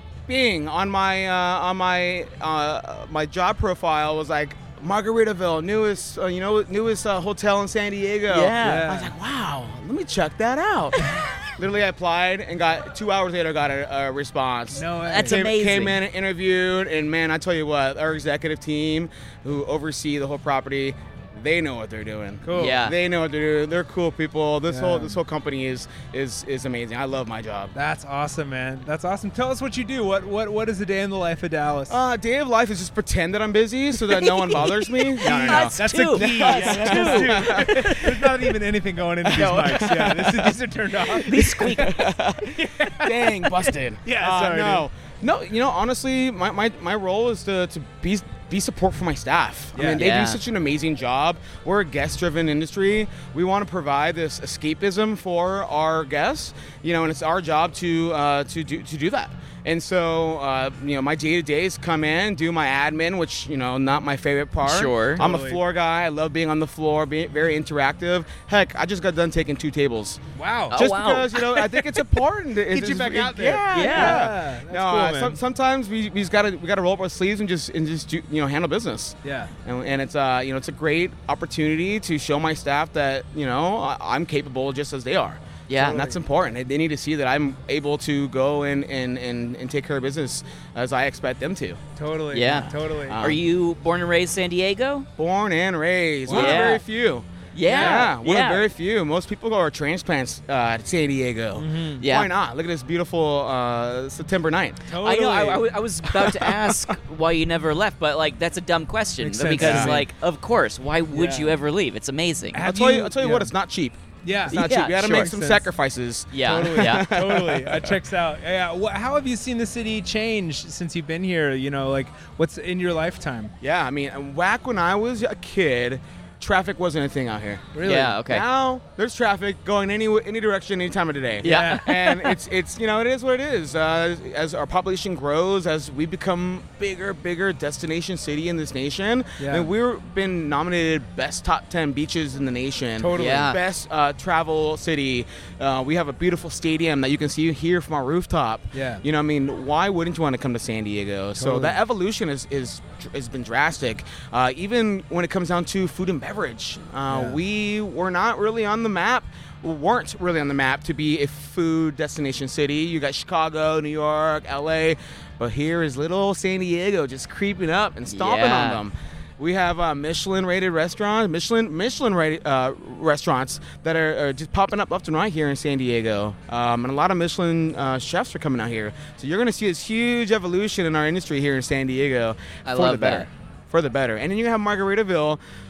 Being on my uh, on my uh, my job profile was like Margaritaville, newest uh, you know newest uh, hotel in San Diego. Yeah. I was like, wow, let me check that out. Literally, I applied and got two hours later got a, a response. No way. That's Came, amazing. came in and interviewed, and man, I tell you what, our executive team who oversee the whole property, they know what they're doing. Cool. Yeah. They know what they're doing. They're cool people. This Yeah. whole this whole company is is is amazing. I love my job. That's awesome, man. That's awesome. Tell us what you do. What what what is a day in the life of Dallas? Uh, day of life is just pretend that I'm busy so that no one bothers me. No, no, no. Us That's too. the key. Us Yeah, that's us too. There's not even anything going into these mics. Yeah, this is, these are turned off. These squeak. Dang, busted. Yeah, Uh, sorry, no, no. You know, honestly, my, my, my role is to, to be be support for my staff. I Yeah. mean, they Yeah. do such an amazing job. We're a guest-driven industry. We want to provide this escapism for our guests. You know, and it's our job to uh, to do to do that. And so, uh, you know, my day to days come in, do my admin, which you know, not my favorite part. Sure. I'm a Totally. floor guy. I love being on the floor, being very interactive. Heck, I just got done taking two tables. Wow. Oh, Just wow. because you know, I think it's important. to- Get you back out there. Yeah, Yeah. yeah. Yeah, that's no, cool, uh, man. some, sometimes we, we just gotta we gotta roll up our sleeves and just and just do, you know handle business. Yeah. And, and it's uh you know it's a great opportunity to show my staff that you know I, I'm capable just as they are. Yeah. and that's important. They- They need to see that I'm able to go and and, and, and take care of business as I expect them to. Totally. Yeah. Totally. Uh, Are you born and raised San Diego? Born and raised, one of Yeah. very few. Yeah, one yeah. of very few. Most people are transplants uh, to San Diego. Mm-hmm. Yeah. Why not? Look at this beautiful uh, September night. totally. I know. I- I, wa- I was about to ask why you never left, but like that's a dumb question Makes sense because, to me. like, of course, why would Yeah. you ever leave? It's amazing. Have I'll tell you, you- I'll tell you yeah. what, it's not cheap. yeah. It's not Yeah, cheap. You got to sure. make some Makes sense. sacrifices. yeah, Totally. yeah. totally. That checks out. Yeah. Wha how have you seen the city change since you've been here? You know, like what's in your lifetime? Yeah, I mean, back when I was a kid, traffic wasn't a thing out here. Really? Yeah. Okay. Now there's traffic going any any direction, any time of the day. Yeah. and it's it's you know it is what it is. Uh, as our population grows, as we become bigger, bigger destination city in this nation, Yeah. and we've been nominated best top ten beaches in the nation. Totally. Yeah. Best uh, travel city. Uh, we have a beautiful stadium that you can see here from our rooftop. Yeah. You know, I mean, why wouldn't you want to come to San Diego? So Totally. that evolution is is has been drastic. Uh, even when it comes down to food and beverage, uh, Yeah. we were not really on the map. Weren't really on the map to be a food destination city. You got Chicago, New York, LA, but here is little San Diego just creeping up and stomping Yeah. on them. We have uh, Michelin-rated restaurants, Michelin Michelin-rated uh, restaurants that are, are just popping up left and right here in San Diego, um, and a lot of Michelin uh, chefs are coming out here. So you're going to see this huge evolution in our industry here in San Diego I for love the better, that. for the better. And then you have Margaritaville,